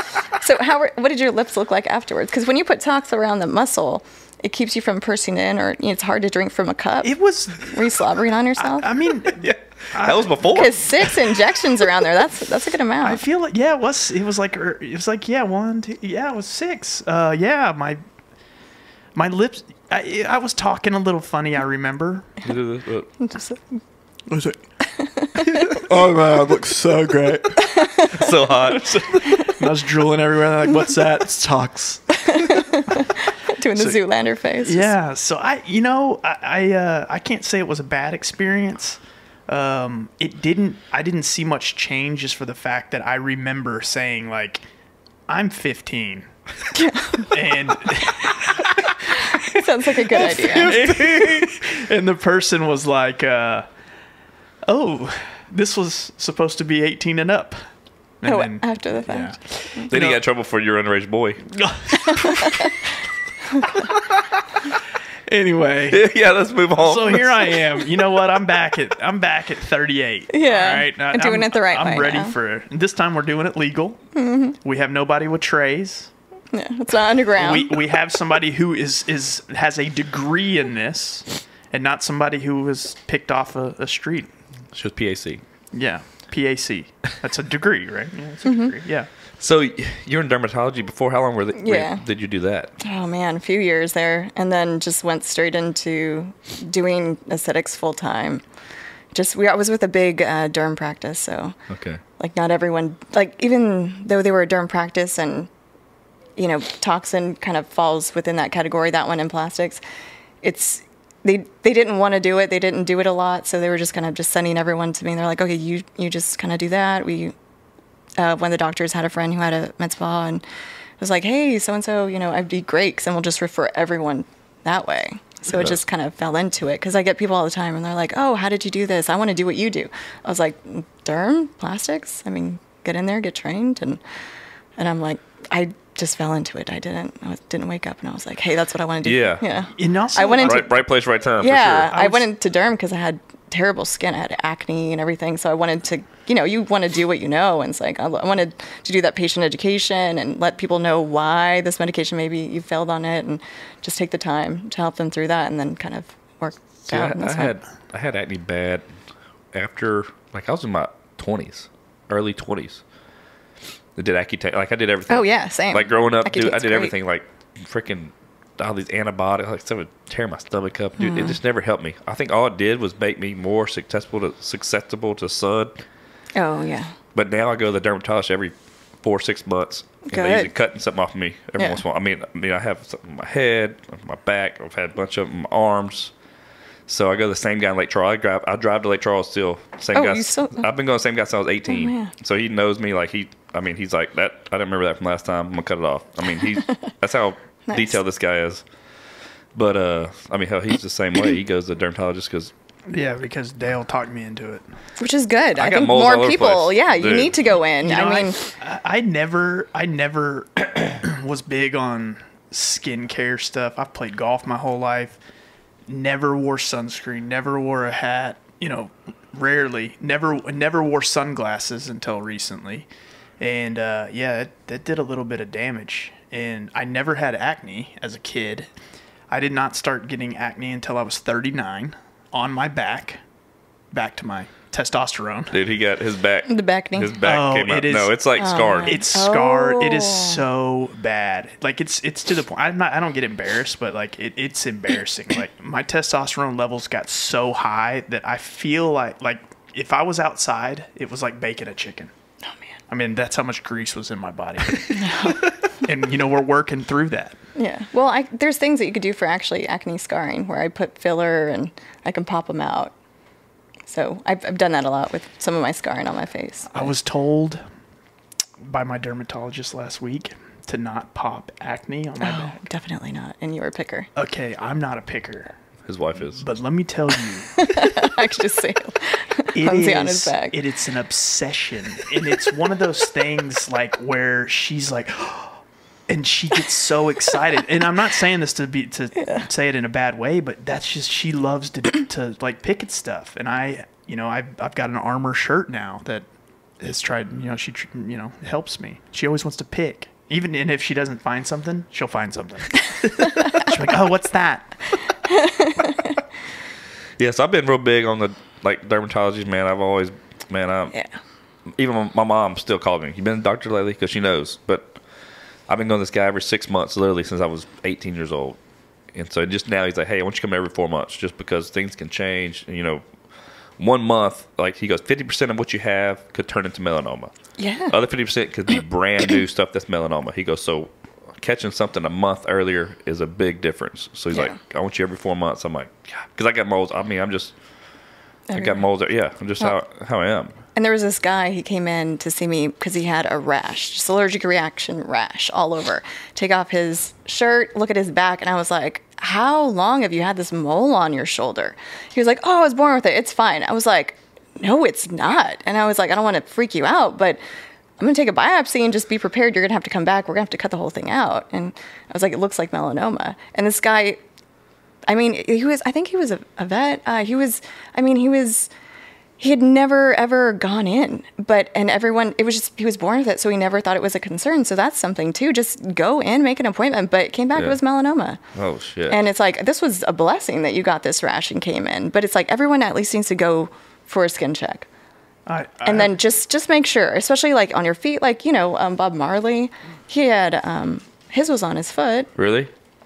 So how were, what did your lips look like afterwards? Because when you put tox around the muscle, it keeps you from pursing in, or you know, it's hard to drink from a cup. It was. were you slobbering on yourself? I mean, yeah, that was before. Because six injections around there, that's that's a good amount. I feel like yeah, it was. It was like er, it was like yeah, one, two, yeah, it was six. Uh, yeah, my my lips. I, I was talking a little funny. I remember. Just- Was it? oh man, it looks so great. so hot. I was drooling everywhere. They're like, what's that? It's tox. doing the Zoolander face. Yeah. So I, you know, I, I, uh, I can't say it was a bad experience. Um, it didn't. I didn't see much change just for the fact that I remember saying like, "I'm 15," and sounds like a good idea. and the person was like, uh, "Oh, this was supposed to be 18 and up." And Oh, then- after the yeah. fact. Then No. he got trouble for your underage boy. Anyway, yeah, let's move on. so here I am. You know what? I'm back at I'm back at 38. Yeah, All right. and doing I'm- doing it the right I'm way ready now. for it. this time. We're doing it legal. Mm-hmm. We have nobody with trays. Yeah, it's not underground. We we have somebody who is is has a degree in this, and not somebody who was picked off a, a street. She was PAC. Yeah, PAC. That's a degree, right? Yeah, it's a Mm-hmm. degree. Yeah. So you're in dermatology before. How long were they, were- Yeah. did you do that? oh man, a few years there, and then just went straight into doing aesthetics full time. Just we I was with a big uh, derm practice, so Okay. like not everyone like even though they were a derm practice and you know toxin kind of falls within that category that one in plastics it's they they didn't want to do it they didn't do it a lot so they were just kind of just sending everyone to me and they're like okay you you just kind of do that we uh, one of the doctors had a friend who had a med spa and was like hey so and so you know i'd be great because then we'll just refer everyone that way so it just kind of fell into it because I get people all the time and they're like, "Oh, how did you do this? I want to do what you do." I was like, "Derm, plastics. I mean, get in there, get trained." And and I'm like, I just fell into it. I didn't I was- didn't wake up and I was like, "Hey, that's what I want to do." Yeah. yeah, And also, I went into- Right, right place, right time. yeah. For I, I went into derm because I had terrible skin. I had acne and everything, so I wanted to you know, you want to do what you know. And it's like, I, wanted to do that patient education and let people know why this medication maybe you failed on it and just take the time to help them through that and then kind of work See, out. I, I had I had acne bad after like I was in my twenties, early twenties. I did Accutane, like I did everything. Oh, yeah, same. Like growing up, dude, I did great. everything like freaking all these antibiotics, like stuff would tear my stomach up, dude. Mm-hmm. It just never helped me. I think all it did was make me more successful to susceptible to sun. Oh, yeah. But now I go to the dermatologist every four six months. And Good. they usually cutting something off of me every Yeah. once in a while. I mean, I mean, I have something in my head, my back. I've had a bunch of them, my arms. So I go to the same guy in Lake Charles. I drive. I drive to Lake Charles still. Same Oh, guy. you still- I've been going to the same guy since I was eighteen. Oh, so he knows me. Like he. I mean, he's like that. I didn't remember that from last time. I'm gonna cut it off. I mean, he's. that's how Nice. detailed this guy is. But uh, I mean, hell, he's the same way. He goes to the dermatologist because Yeah, because Dale talked me into it. Which is good. I I, got think more people, place. yeah, you Dude. need to go in. You know, I mean, I, I never, I never was big on skincare stuff. I've played golf my whole life. Never wore sunscreen. Never wore a hat. You know, rarely. Never, never wore sunglasses until recently. And uh, yeah, it, that did a little bit of damage. And I never had acne as a kid. I did not start getting acne until I was 39 on my back, back to my testosterone. dude, he got his back. The back knee. His back Oh, came out. it is- no, it's like scarred. It's scarred. It is Oh. so bad. Like it's it's to the point. I'm not. I don't get embarrassed, but like it, it's embarrassing. like my testosterone levels got so high that I feel like like if I was outside, it was like baking a chicken. oh man. I mean, that's how much grease was in my body. and you know, we're working through that. Yeah. Well, I, there's things that you could do for actually acne scarring where I put filler and I can pop them out. So I've, I've done that a lot with some of my scarring on my face. I was told by my dermatologist last week to not pop acne on my Oh, back. definitely not. And you're a picker. Okay, I'm not a picker, his wife is. but let me tell you. I could just say It Clumsy is. on his back. It, it's an obsession, and it's one of those things like where she's like, and she gets so excited. And I'm not saying this to be to say it in a bad way, but that's just she loves to to like pick at stuff. And I, you know, I've I've got an armor shirt now that has tried. You know, she you know helps me. She always wants to pick. Even and if she doesn't find something, she'll find something. She's like, "Oh, what's that?" Yes, I've been real big on the like dermatology, man. I've always, man, I'm. Yeah. even my- my mom still called me. You been to the doctor lately? Because she knows. But I've been going to this guy every six months, literally since I was 18 years old. And so just now he's like, hey, I want you to come every four months, just because things can change. And, you know, one month, like he goes, 50% of what you have could turn into melanoma. Yeah. Other 50% could be brand new stuff that's melanoma. He goes, so catching something a month earlier is a big difference. So he's Yeah. like, I want you every four months. I'm like, because I got moles. I mean, I'm just, I got Everywhere. moles. Yeah, I'm just how, how I am. And there was this guy, he came in to see me because he had a rash, just allergic reaction rash all over. Take off his shirt, look at his back, and I was like, How long have you had this mole on your shoulder? He was like, Oh, I was born with it. It's fine. I was like, No, it's not. And I was like, I don't want to freak you out, but I'm going to take a biopsy and just be prepared. You're going to have to come back. We're going to have to cut the whole thing out. And I was like, It looks like melanoma. And this guy, I mean, he was, I think he was a, a vet. Uh, he was, I mean, he was, he had never ever gone in, but, and everyone, it was just, he was born with it. So he never thought it was a concern. So that's something too. Just go in, make an appointment. But came back, Yeah. it was melanoma. Oh, shit. And it's like, this was a blessing that you got this rash and came in. But it's like, everyone at least needs to go for a skin check. I, And then just, just make sure, especially like on your feet, like, you know, um, Bob Marley, he had, um, his was on his foot. really?